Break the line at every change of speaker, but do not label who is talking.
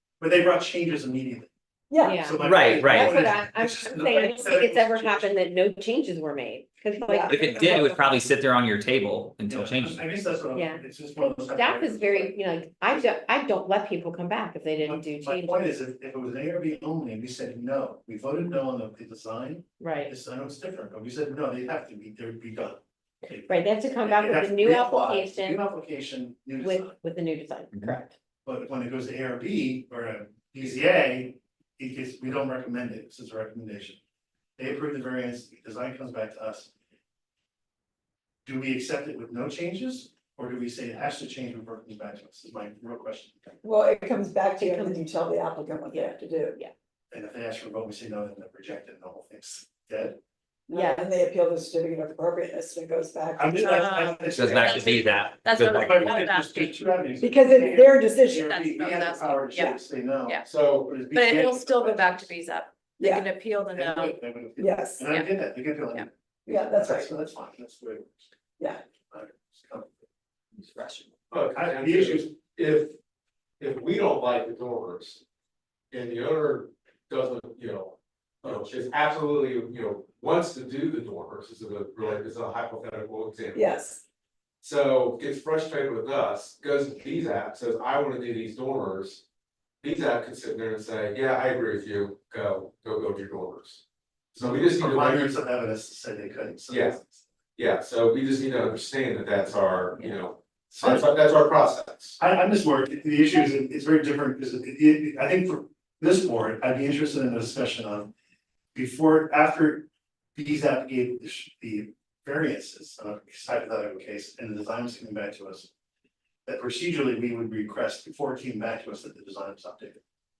But they brought changes immediately.
Yeah,
So my-
Right, right.
that's what I, I'm I'm
It's just-
saying, I don't think it's ever happened that no changes were made, cause like.
if it did, it would probably sit there on your table until
Yeah,
changes.
I guess that's what
Yeah.
I'm, it's just one of those.
Staff is very, you know, I don't, I don't let people come back if they didn't do
My point
changes,
is, if, if it was ARB only, and we said no, we voted no on the, the design, the
right,
design was different, but we said no, they have to be, they'd be done. They-
right, they have to come
they
back
have
with a
to
new
reapply, New
application
application, new
with,
design,
with the new design, correct?
but when it goes to ARB or a BZA, it gets, we don't recommend it, this is a recommendation. They approve the variance, the design comes back to us. Do we accept it with no changes, or do we say it has to change before it comes back to us, is my real question.
Well, it comes back to you,
It
and then you tell the applicant what they have to do.
And if they ask for a vote, we say no, then they reject it, and the whole thing's dead.
Yeah. And they appeal the certificate of appropriateness, and it goes back.
I'm just- I- I- it's-
Goes back to be that.
That's
Goes
what
back
My
to
point
be-
is there's- there's two avenues.
Because it's their decision,
Yeah, We we have the power to
Yeah.
choose, say no.
Yeah.
So. is
But it'll
BZA
still go back to BZAP. They
yeah,
can appeal the
They would-
no.
they would-
yes,
And I get that, they can feel
Yeah.
it.
yeah, that's right,
So that's fine, that's great.
Yeah.
Look,
I-
I,
the issues,
if, if we don't like the doors. And the owner doesn't, you know, you know, is absolutely, you know, wants to do the dormers, this is a really, this is a hypothetical example.
yes,
So gets frustrated with us, goes to these app, says, I wanna do these dormers. These app could sit there and say, yeah, I agree with you, go, go build your dormers. So we just need to.
Provide
recognize-
years of evidence to say they couldn't, so.
Yeah. Yeah, so we just need to understand that that's our, you know,
So
that's, our- that's our process.
I, I'm just worried, the issue is, it's very different, because it, it, I think for this board, I'd be interested in a discussion on. Before, after these app gave the sh- the variances, uh, hypothetical case, and the design was coming back to us. That procedurally, we would request before it came back to us that the design was updated.